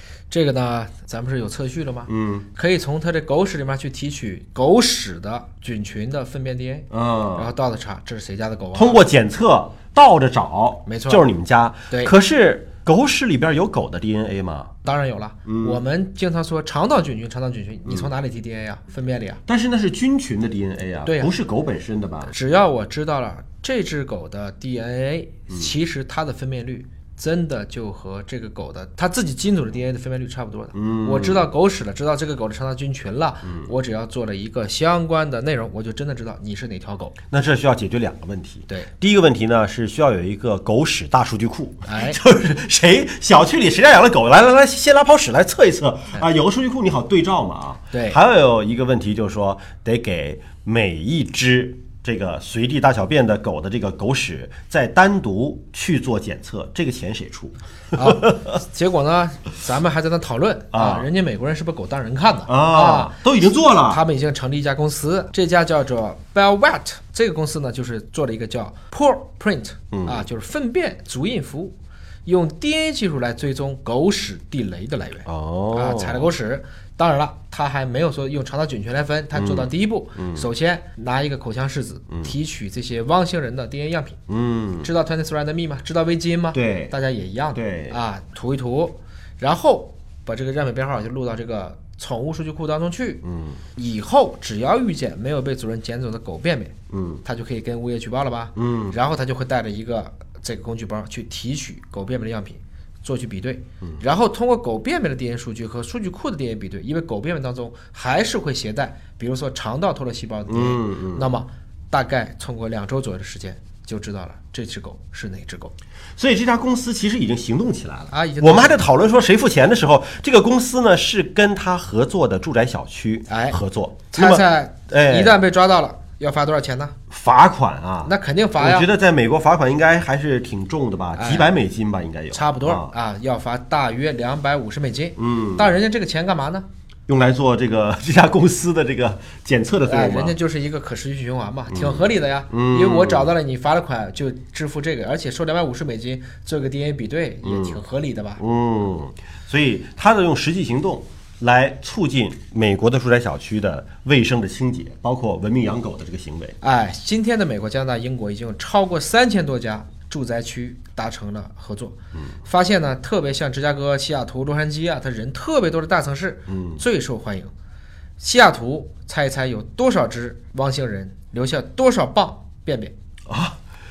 这个呢，咱们是有测序了吗？嗯，可以从它这狗屎里面去提取狗屎的菌群的粪便 DNA，、嗯，然后倒着查这是谁家的狗啊？通过检测倒着找，没错就是你们家。对可是狗屎里边有狗的 DNA 吗？当然有了，我们经常说肠道菌群，肠道菌群，你从哪里提 DNA 啊？粪便里啊？但是那是菌群的 DNA 啊，对呀不是狗本身的吧？只要我知道了这只狗的 DNA，其实它的分辨率真的就和这个狗的它自己基因组的 DNA 的分辨率差不多的。嗯，我知道狗屎了，知道这个狗的肠道菌群了，我只要做了一个相关的内容，我就真的知道你是哪条狗。那这需要解决两个问题。对，第一个问题呢是需要有一个狗屎大数据库，哎 就是谁小区里谁家养了狗，来来来，先拉泡屎来测一测啊，有个数据库你好对照嘛啊。对还有一个问题就是说，得给每一只这个随地大小便的狗的这个狗屎再单独去做检测，这个钱谁出？啊，结果呢，咱们还在那讨论啊，啊人家美国人是把狗当人看的啊，都已经做了。他们已经成立一家公司，这家叫做 Bellwet。这个公司呢，就是做了一个叫 Pore Print 嗯啊，就是粪便足印服务，用 DNA 技术来追踪狗屎地雷的来源。啊，哦，踩了狗屎。当然了，他还没有说用肠道菌群来分，他做到第一步，嗯首先拿一个口腔试纸、提取这些汪星人的 DNA 样品，嗯，知道 twenty three andme 吗？知道微基因吗？对大家也一样的。对啊，涂一涂，然后把这个样品编号就录到这个宠物数据库当中去。嗯，以后只要遇见没有被主人捡走的狗便便，嗯，它就可以跟物业举报了吧？嗯，然后它就会带着一个这个工具包去提取狗便便的样品。做去比对，然后通过狗便便的 DNA 数据和数据库的 DNA 比对，因为狗便便当中还是会携带，比如说肠道脱落细胞的 DNA，、那么大概通过两周左右的时间就知道了这只狗是哪只狗。所以这家公司其实已经行动起来了啊已经我们还在讨论说谁付钱的时候，这个公司呢是跟他合作的住宅小区哎合作，那猜么猜，哎一旦被抓到了，要罚多少钱呢？罚款啊，那肯定罚我觉呀，哎得在美国罚款应该还是挺重的吧，几百美金吧，应该有，差不多啊啊，要罚大约两百五十美金。嗯，但人家这个钱干嘛呢？用来做这个 这家公司的这个检测的费哎，用人家吗？就是一个可持续循环嘛，嗯挺合理的呀。因为我找到了你罚了款，就支付这个，而且收两百五十美金做个 DNA 比对，也挺合理的吧？嗯，所以他的用实际行动。来促进美国的住宅小区的卫生的清洁，包括文明养狗的这个行为。哎，今天的美国、加拿大、英国已经有超过三千多家住宅区达成了合作。嗯，发现呢，特别像芝加哥、西雅图、洛杉矶啊，它人特别多的大城市，嗯，最受欢迎。西雅图，猜一猜有多少只汪星人留下多少磅便便